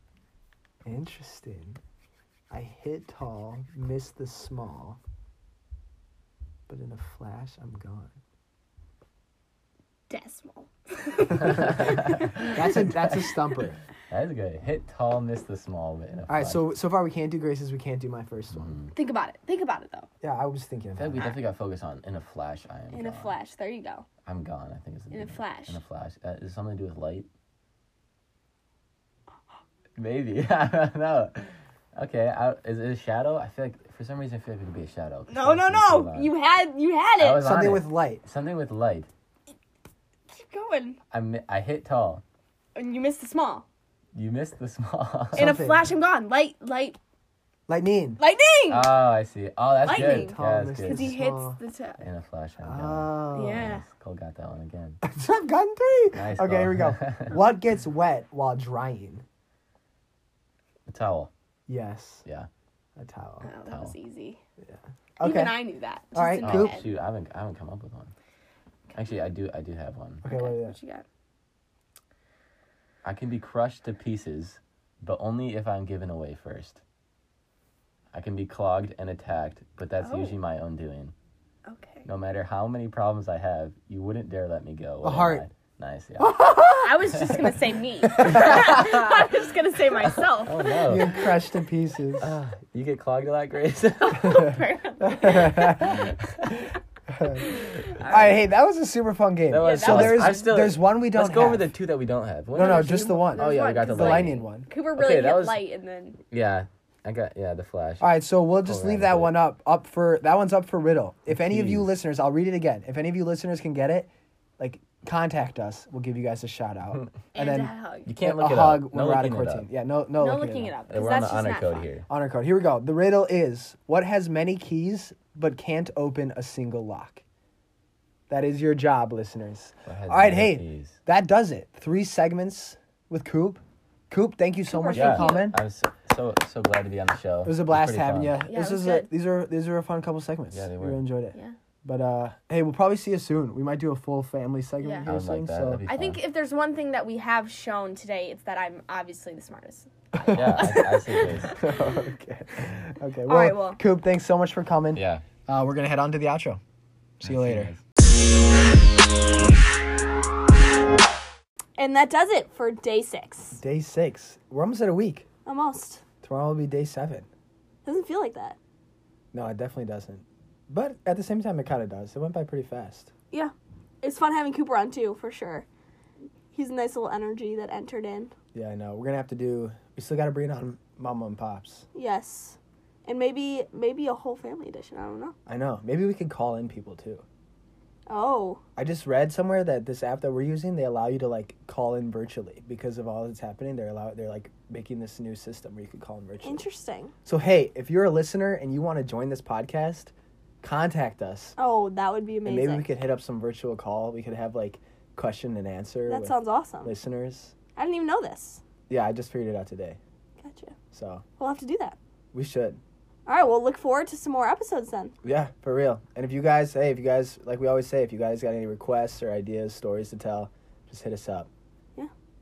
Interesting. I hit tall, missed the small, but in a flash, I'm gone. Decimal. That's a that's a stumper. That is good. Hit tall, miss the small, but in a All flash. right, so so far we can't do Grace's. We can't do my first Mm-hmm. one. Think about it. Think about it though. Yeah, I was thinking of I feel like we that. definitely got focused on in a flash, I am In gone. a flash. There you go. I'm gone, I think it's In a flash. In a flash. Uh, is it something to do with light? Maybe. I don't know. Okay, I, is it a shadow? I feel like, for some reason, I feel like it could be a shadow. 'cause No, that no, was so no. long. You had you had I it. was on Something it. with light. Something with light. Keep going. I, mi- I hit tall. And you missed the small. You missed the small. In a Something. flash I'm gone. Light light Lightning. lightning. Oh, I see. Oh, that's Lightning. good. Tall Yeah, that's missed good. Because he Small. hits the Uh, tip. In a flash, I'm gone. Oh. Yeah. Nice. Cole got that one again. I've gotten three. Nice okay, call. here we go. What gets wet while drying? A towel. Yes, Yeah. a towel. Oh, that was easy. Okay. Uh, Even I knew that. just All right, in my Coop. Oh head. shoot, I haven't I haven't come up with one. Actually, I do I do have one. Okay, what is What you got? I can be crushed to pieces, but only if I'm given away first. I can be clogged and attacked, but that's Oh. usually my own doing. Okay. No matter how many problems I have, you wouldn't dare let me go. What am heart. I? Nice. Yeah. I was just gonna say me. I was just gonna say myself. Oh no! You're crushed to pieces. Uh, you get clogged a lot, Grace. Apparently. All right, hey, that was a super fun game. That was that so was- there's I'm still- there's one we don't. Let's go over the have. two that we don't have. What No, did I no, say? just the one. Oh yeah, we got the There's the lightning lightning. one. Cooper really Okay, that hit was- light and then Yeah, I got yeah the flash. All right, so we'll just Oh, leave yeah, that but- one up. Up for that one's up for Riddle. If any of you Jeez. listeners, I'll read it again. If any of you listeners can get it, like contact us. We'll give you guys a shout out. and, then a hug. You Oh, can't a look it hug up. when No we're out of looking it up. quarantine. Yeah, no, no, No looking it up. 'cause We're on the that's just honor not code fun. here. Honor code. Here we go. The riddle is: What has many keys but can't open a single lock? That is your job, listeners. What has All right, many hey, keys? that does it. Three segments with Coop. Coop, thank you so Cooper, much thank for you. coming. I was so so glad to be on the show. It was a blast having you. Yeah, this it was is a, good. these are these are a fun couple segments. Yeah, they We were. enjoyed it. Yeah. But uh, hey, we'll probably see you soon. We might do a full family segment Yeah. here I would soon. like that. So That'd be I fun. think if there's one thing that we have shown today, it's that I'm obviously the smartest. yeah, I, I see Grace. okay, okay. Well, right, well. Coop, thanks so much for coming. Yeah. Uh, we're gonna head on to the outro. See you later. And that does it for day six. Day six. We're almost at a week. Almost. Tomorrow will be day seven. Doesn't feel like that. No, it definitely doesn't. But at the same time, it kind of does. It went by pretty fast. Yeah. It's fun having Cooper on too, for sure. He's a nice little energy that entered in. Yeah, I know. We're gonna have to do. We still gotta bring on Mama and Pops. Yes. And maybe maybe a whole family edition. I don't know. I know. Maybe we could call in people too. Oh. I just read somewhere that this app that we're using, they allow you to like call in virtually because of all that's happening. They're allow they're like making this new system where you can call in virtually. Interesting. So hey, if you're a listener and you want to join this podcast, contact us Oh, that would be amazing. and maybe we could hit up some virtual call. We could have like question and answer that with sounds awesome. listeners. I didn't even know this. Yeah, I just figured it out today, Gotcha. so We'll have to do that. we should. All right, we'll look forward to some more episodes then. Yeah, for real. And if you guys, hey, if you guys, like we always say, if you guys got any requests or ideas, stories to tell, just hit us up. Yeah.